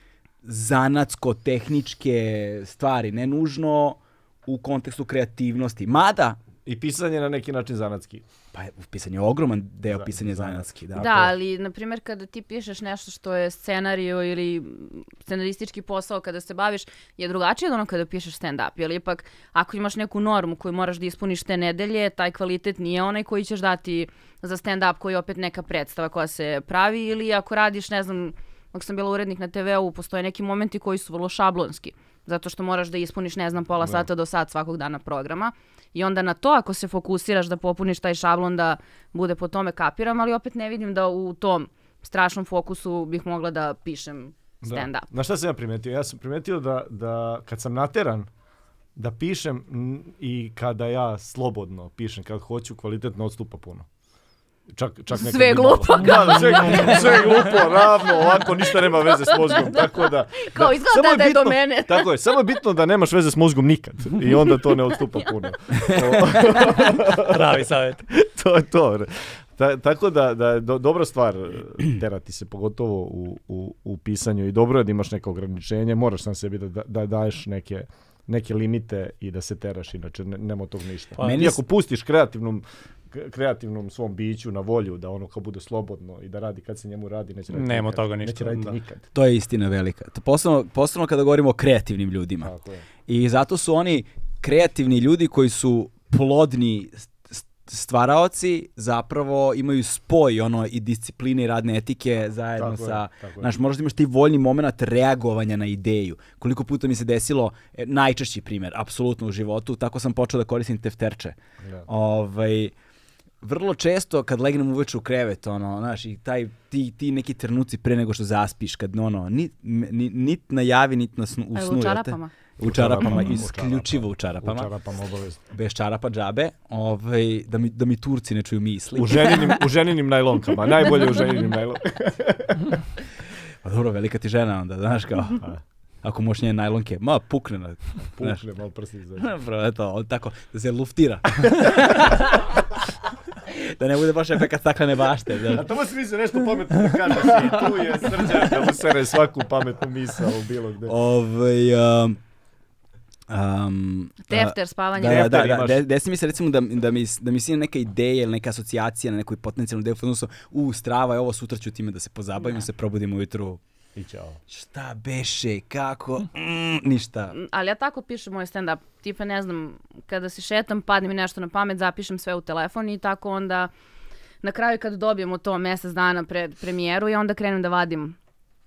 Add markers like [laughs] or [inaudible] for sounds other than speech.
zanatsko-tehničke stvari, ne nužno u kontekstu kreativnosti. Mada, I pisanje na neki način zanatski. pa je pisanje je ogroman deo Za- pisanja zanatski. Da, Da, to- ali, na primjer, kada ti pišeš nešto što je scenario ili mm, scenaristički posao kada se baviš, je drugačije od ono kada pišeš stand-up. Jer ipak, ako imaš neku normu koju moraš da ispuniš te nedelje, taj kvalitet nije onaj koji ćeš dati za stand-up koji je opet neka predstava koja se pravi ili ako radiš, ne znam, ako sam bila urednik na TV-u, postoje neki momenti koji su vrlo šablonski. Zato što moraš da ispuniš, ne znam, pola sata do sat svakog dana programa. I onda na to, ako se fokusiraš da popuniš taj šablon, da bude po tome kapiram, ali opet ne vidim da u tom strašnom fokusu bih mogla da pišem stand-up. Na šta sam ja primetio? Ja sam primetio da, da kad sam nateran da pišem i kada ja slobodno pišem, kad hoću, kvalitet ne odstupa puno. Čak, čak Sve je glupo, Da, da, sve, sve je glupo, ravno, ovako, ništa nema veze s mozgom, tako da... Kao izgleda samo da je do bitno- mene. [laughs] Tako je, samo je bitno da nemaš veze s mozgom nikad i onda to ne odstupa [laughs] puno. [laughs] Pravi savjet. to je to. Ta, tako da, da je do, dobra stvar eh, terati se, pogotovo u, u, u pisanju i dobro je da imaš neko ograničenje, moraš sam sebi da, da, da daješ neke neke limite i da se teraš, inače ne, nema tog ništa. Pa, Iako pustiš kreativnom kreativnom svom biću na volju da ono kao bude slobodno i da radi kad se njemu radi, neće raditi Nema nikad. toga ništa, Neće raditi da. nikad. To je istina velika. To posebno, posebno kada govorimo o kreativnim ljudima. Tako je. I zato su oni kreativni ljudi koji su plodni stvaraoci, zapravo imaju spoj ono i discipline i radne etike zajedno Tako sa... je. Znaš, možda imaš ti voljni moment reagovanja na ideju. Koliko puta mi se desilo, e, najčešći primjer, apsolutno u životu, tako sam počeo da koristim tefterče. Da. Ovaj, vrlo često kad legnem uveče u krevet, ono, znaš, i taj, ti, ti neki trenuci pre nego što zaspiš, kad ono, nit, ni, nit na javi, nit na snu, u Evo, snu. u čarapama. U čarapama, isključivo u U čarapama. čarapama obavezno. Bez čarapa džabe, ovaj, da, mi, da mi Turci ne čuju misli. U ženinim, u ženinim najlonkama, najbolje u ženinim najlonkama. [laughs] Pa dobro, velika ti žena onda, znaš kao. Ako možeš njene najlonke, ma pukne na... Pukne malo prsti za Bro, [laughs] eto, on tako, da se luftira. [laughs] da ne bude baš efekat staklene bašte. Znaš. A tamo si mislio nešto pametno da kažeš i tu je srđan da mu sere svaku pametnu misao u bilo gde. Ovaj, um, um, Tefter, spavanje. Da, da, da, da, desi mi se recimo da, da, mi, da mi sine neka ideja ili neka asocijacija na neku potencijalnu ideju, odnosno, u, strava je ovo, sutra ću time da se pozabavim, se probudim ujutru. I ćao. Šta beše, kako, mm, ništa. ali ja tako pišem moj stand-up. Tipa, ne znam, kada se šetam, padne mi nešto na pamet, zapišem sve u telefon i tako onda na kraju kad dobijemo to mjesec dana pred premijeru i onda krenem da vadim